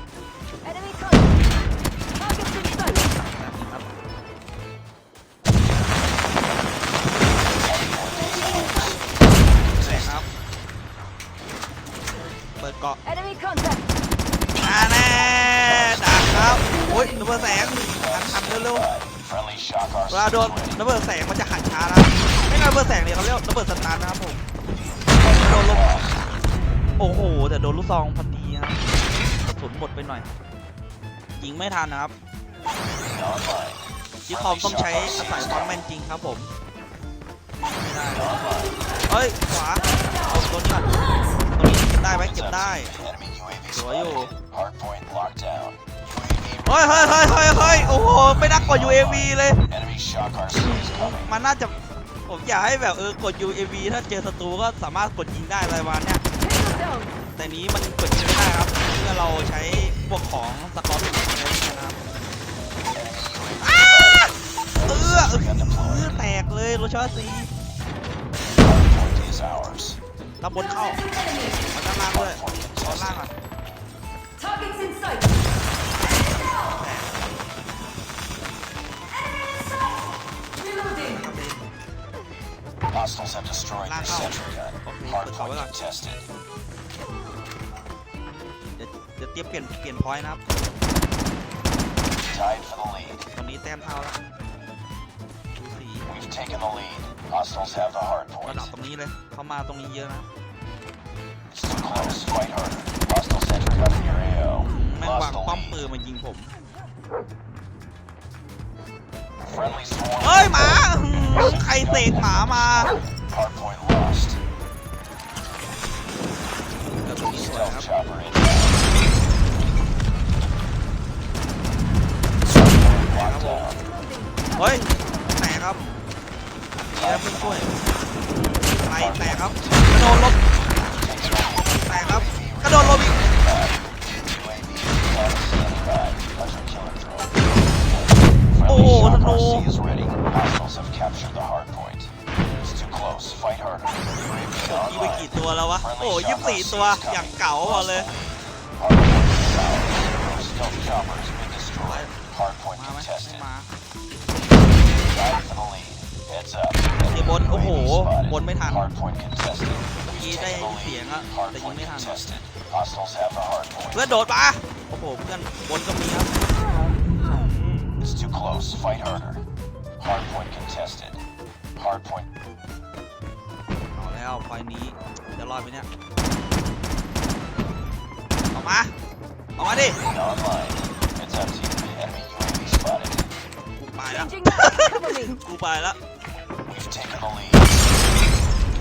Enemy contact. Target in sight. แบบนี้ครับนี่ครับ เปิดเกาะ Enemy contact. มาแน่ดักครับโอ้ยระเบิดแสงหันหันเร็วๆเวลาโดนระเบิดแสงมันจะหันช้านะไม่งั้นระเบิดแสงเนี่ยเขาเรียกระเบิดสตาร์ทนะครับผมโดนลม โอ้โห แต่โดนลูกซองพอดีครับกระสุนหมดไปหน่อย ยิงไม่ทันนะครับยิงคอมต้องใช้อาศัยความแม่นจริงครับผมไม่ได้เฮ้ย ขวาเอาตัวนี้ก่อนตัวนี้เก็บได้ไหมเก็บได้สวยอยู่เฮ้ยเฮ้ยเฮ้ยเฮ้ยเฮ้ยโอ้โห ไม่นักกว่า UAV เลย มันน่าจะ ผมอยากให้แบบเออกด UAV ถ้าเจอศัตรูก็สามารถกดยิงได้อะไรประมาณเนี้ย แต่นี้มันกดยิงไม่ได้ครับเมื่อเราใช้พวกของสกอร์ปิอะไรอย่างเงี้ยนะครับอ้าเออเออ Gun เอ deployed. อแตกเลยโรชอซี Hard point is ours. ตำบนเข้ามาด้านล่างด้วย Hard point ตอนล่าง contested. อะ Targets in sight. แตก Reloading. Hostiles have destroyed Lock their out. sentry gun. Okay, Hard put point รียมเปลี่ยนเปลี่ยนพอยต์นะครับ Tied for the lead. ตอนนี้แต้มเท่าแล้วดูสี We've taken the lead. Hostiles have the hard ระ point. ดับตรงนี้เลย เข้ามาตรงนี้เยอะนะ It's too close. Fight harder. Hostile sentry gun in your AO. แม่งวาง Lost the ป้อม lead. ปืนมายิงผม Friendly swarm. เฮ้ยหมาอื้อหือใครเสกหมามา Hard point lost. เดี๋ยวตรงนี้สวย Stealth ครับ chopper เฮ้ย แตกครับดีแล้วเพิ่งช่วยอะไรแตกครับ กระโดดหลบแตกครับ กระโดดหลบอีก UAV recon is standing by. Hunter killer drone. Oh, Friendly shock no. RC is ready. Hostiles have captured the hard point. It's too close. Fight harder. UAV ยิงไป online. กี่ตัวแล้ววะ โอ้ยี่สิบสี่ตัว อย่างเก่าหมดเลย Hard point is out. Stealth chopper เดี๋ยบนโอ้โห บนไม่ทันยีได้เสียงอะแต่ยิงไม่ทันเพื่อโดดมะโอ้โหเพื่อนบนก็มีครับ It's too close. Fight harder. Hardpoint contested. Hardpoint. เอาแล้วไฟนี้จะรอดไหมเนี่ยออกมาออกมาดิกูไปล้กูไปแล้ว